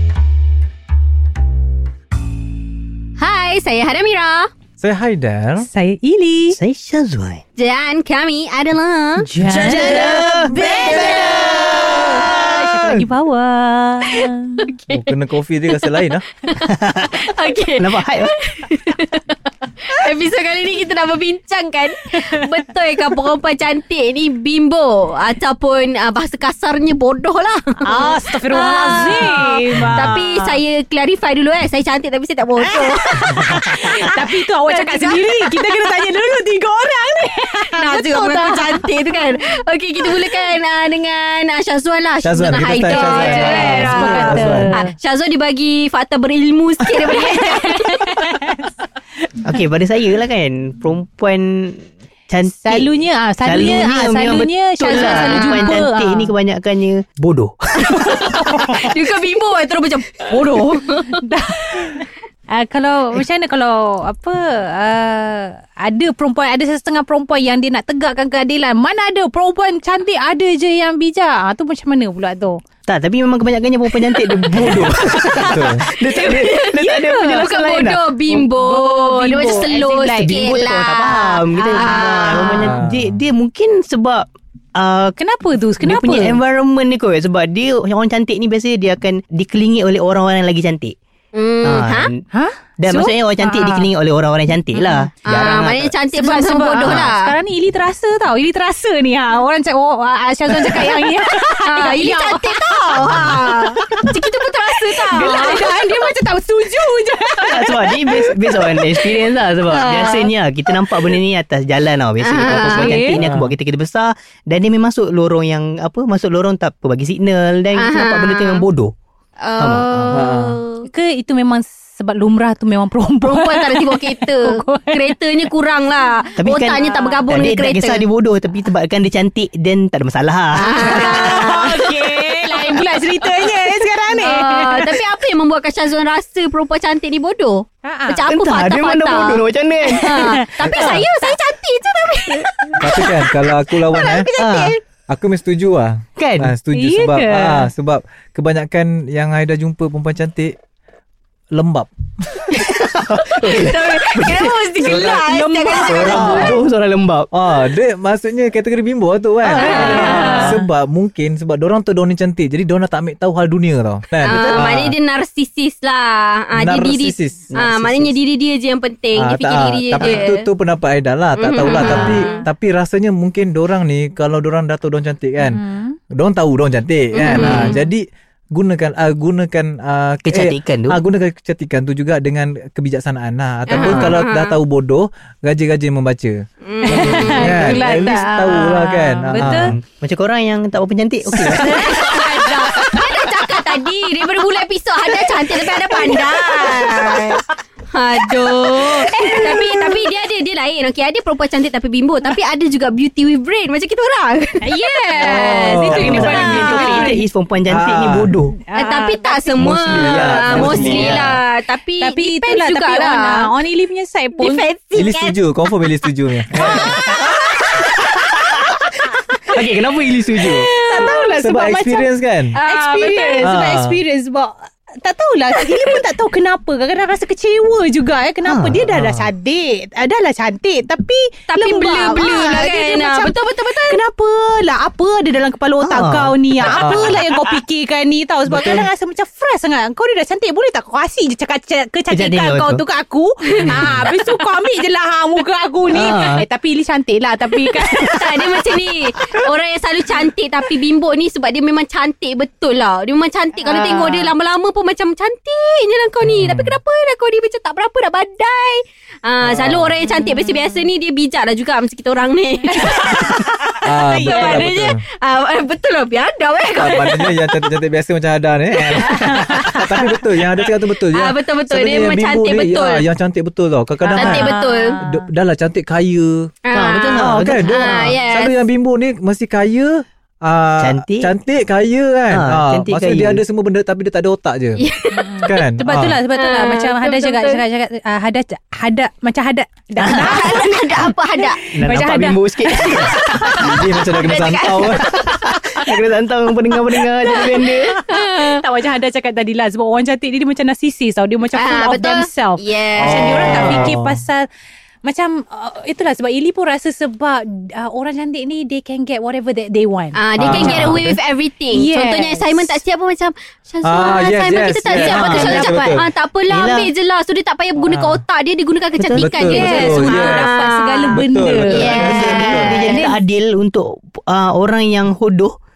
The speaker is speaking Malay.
Hai, saya Haramira. Saya Haidar. Saya Ili. Saya Syazwan Dan kami adalah... Jada Better. Lagi bawah. Okay. Oh, kena kopi dia rasa lain lah. Okay, Nampak hype lah episod kali ni kita nak berbincangkan betul ke perempuan cantik ni bimbo ataupun uh, bahasa kasarnya bodoh lah. Astaghfirullahalazim. Ah. Tapi saya clarify dulu eh, saya cantik tapi saya tak bodoh. Tapi tu awak cakap sendiri. Kita kena tanya dulu tiga orang ni. Nah, juga Betul perempuan tak? cantik tu kan. Okey, kita mulakan uh, dengan uh, Syazwan lah. Syazwan, dengan kita tanya Haidar Syazwan. je kan. Ah, Semua Syazwan. kata. Syazwan. Ah, Syazwan dibagi fakta berilmu sikit daripada Haidar. Okay pada saya lah kan Perempuan cantik Selalunya ah selalunya ah memang selalunya betul Syazwan lah. selalu Perempuan jumpa. cantik ah. ni kebanyakannya Bodoh Dia kan bimbo eh, terus macam bodoh. Ah, kalau macam mana kalau apa ah, ada perempuan ada setengah perempuan yang dia nak tegakkan keadilan. Mana ada perempuan cantik ada je yang bijak. Ah tu macam mana pula tu? Tak tapi memang kebanyakannya Perempuan cantik dia bodoh Betul. Dia tak ada Dia tak Ya, ada Bukan penjelasan lain lah bodoh, bimbo. Dia bimbo. macam slow As in like sikit Bimbo lah. tu orang tak faham Kita Ah. ah. Perempuan cantik dia, dia mungkin sebab uh, Kenapa tu? Dia Kenapa? punya environment ni kot Sebab dia Orang cantik ni biasanya Dia akan dikelilingi oleh orang-orang yang lagi cantik Ah, Hmm, ha? ha? Dan so, maksudnya orang Ah. cantik Hmm. uh, dikelilingi oleh orang-orang yang cantik lah. Ah, maknanya cantik sebab, sebab bodoh ah, lah. Sekarang ni Ili terasa tau Ili terasa ni ha. Orang cakap oh, ah, Syazwan cakap yang ni Ah, ha, ini cantik tau. Ha. Macam kita pun terasa tau. Dia macam tak setuju je Tak sebab ni based, based on experience lah sebab biasanya kita nampak benda ni atas jalan tau biasa Ha. Ah, kalau perempuan okay. cantik ni aku buat kita-kita besar dan dia memang masuk lorong yang apa masuk lorong tak apa bagi signal dan kita Ah. nampak benda tu memang bodoh Ha. Oh. Ke itu memang Sebab lumrah tu memang perempuan Perempuan tak ada tibok kereta. Keretanya kurang lah. Otaknya tak bergabung dengan kan tak, dia tak kereta. Ah, kisah dia bodoh tapi sebabkan dia cantik then tak ada masalah Okay Lain pula ceritanya eh, sekarang ni Ah, tapi apa yang membuatkan Syazwan rasa perempuan cantik ni bodoh? Ah, ah. Macam apa Entah dia mana fakta-fakta? bodoh nak macam mana kan Ha, tapi saya, saya cantik je tapi. Tapi kan kalau aku lawan eh. Ah, Aku mesti setuju lah. Kan? Ah, setuju Ya sebab ke? ah, sebab kebanyakan yang Haidar jumpa perempuan cantik lembab. Kenapa mesti gelap? Setiap kali cakap Seorang bodoh. bodoh seorang lembab Ah, dia maksudnya kategori bimbo lah tu kan. Sebab mungkin sebab orang tu dorang ni cantik. Jadi dorang tak ambil tahu hal dunia tau. Kan? Ah, maknanya dia narsisis lah. Ah, dia diri. Narsisis. Ah, maknanya diri dia je yang penting. Eh, Ah, Dia fikir ah, diri dia tapi je. tu tu pendapat Aida lah tak tahulah tapi tapi rasanya mungkin dorang ni kalau dorang dah tahu dorang cantik kan dorang tahu dorang cantik kan Ah, jadi gunakan ah, gunakan ah, ke- Kecantikan tu. ah, gunakan kecantikan tu juga dengan kebijaksanaan lah ataupun kalau dah tahu bodoh rajin-rajin membaca kan Itulah at least tak. tahulah kan Ah, Betul. ah. macam korang yang tak berapa cantik okey Dia dah cakap tadi. Daripada mula episod. Ada cantik tapi ada pandai. Aduh. tapi tapi dia ada dia lain. Okey, ada perempuan cantik tapi bimbo. Tapi ada juga beauty with brain macam kita orang. Ah, Yes Oh. Itu yang Tapi dia masalah paling yang topik Ah. kita is perempuan cantik ni Ah. bodoh Eh, tapi tak semua. mostly lah. Ah, Mostly Mostly lah. Tapi Tapi depends itulah Tapi jugalah. on, ah, on Ili punya side pun Defensive Ili kan? setuju Confirm Ili setuju ni okey kenapa Ili setuju Tak tahulah Sebab experience kan experience betul. sebab Ah. experience sebab tak tahulah Ili pun tak tahu kenapa Kadang-kadang rasa kecewa juga eh. Kenapa Ah, dia dah dah ah. cantik ah, Dah lah cantik Tapi Tapi lembab. blur-blur Ah, lah dia- kan. dia Ah, macam, betul, betul, betul. Kenapa lah Apa ada dalam kepala otak Ah. kau ni Apa lah yang kau fikirkan ni tau Sebab kadang rasa macam fresh sangat Kau ni dah cantik Boleh tak kau kasih je cakap cakap- Kecantikan Kecantikan kau kau tu kat aku ha, Habis tu kau ambil je lah ha, Muka aku ni Ah. eh, Tapi Ili cantik lah Tapi kan tak, dia macam ni Orang yang selalu cantik Tapi bimbo ni Sebab dia memang cantik Betul lah Dia memang cantik Kalau Ah. tengok dia Lama-lama pun macam Cantik je lah kau ni Tapi kenapa lah kau ni Macam tak berapa Nak badai ah, Selalu orang yang cantik Biasa-biasa ni Dia bijak lah juga Macam kita orang ni ah, Betul lah Maknanya, betul ah, Betul lah Biadab eh kau Ah, Maknanya yang cantik-cantik biasa macam Hadan ni eh. Tapi betul Yang ada cakap tu betul ya. Ah, Yang- betul-betul. selalunya Dia ya, memang bimbo cantik ni, betul. Ah, ah, Yang cantik betul tau Kadang-kadang Cantik kan, betul d- Dah lah cantik kaya Ah, Ah, kan? Dia- Ah, yes. Selalu yang bimbo ni Mesti kaya uh, Cantik. Cantik kaya kan. Ha, Ha, cantik, maksudnya dia kaya. ada semua benda tapi dia tak ada otak je. Ya. kan? Sebab itulah sebab itulah Ah, macam betul, Hada betul, cakap betul. cakap cakap ah, Hada c- Hada macam Hada dah Ada apa hadap Nak Macam nampak ada- bimbuk sikit Jadi macam dah kena Dia cakap- santau. kan. Nak kena santau Pendengar-pendengar Jadi benda Eh, tak macam Hada cakap tadi lah sebab orang cantik ni dia macam narcissist tau dia macam full Ah, of betul. themselves. Yeah. Macam diorang tak Oh. fikir pasal macam uh, itulah sebab Ili pun rasa sebab uh, orang cantik ni they can get whatever that they want. Ah, they can Ah. get away with everything. Yes. Contohnya assignment tak siap pun macam Syazwan, Ah, yes, assignment yes, kita tak yes. siap. Lepas tu Ah, Syazwan betul, cakap, betul. ah, tak apalah, Yelah. ambil je lah. So, dia tak payah gunakan Ah. otak dia, dia gunakan kecantikan Betul, dia. yes, betul, semua yes. orang dapat segala benda. Betul, betul. Yes. Dia jadi tak adil Untuk ah, orang yang hodoh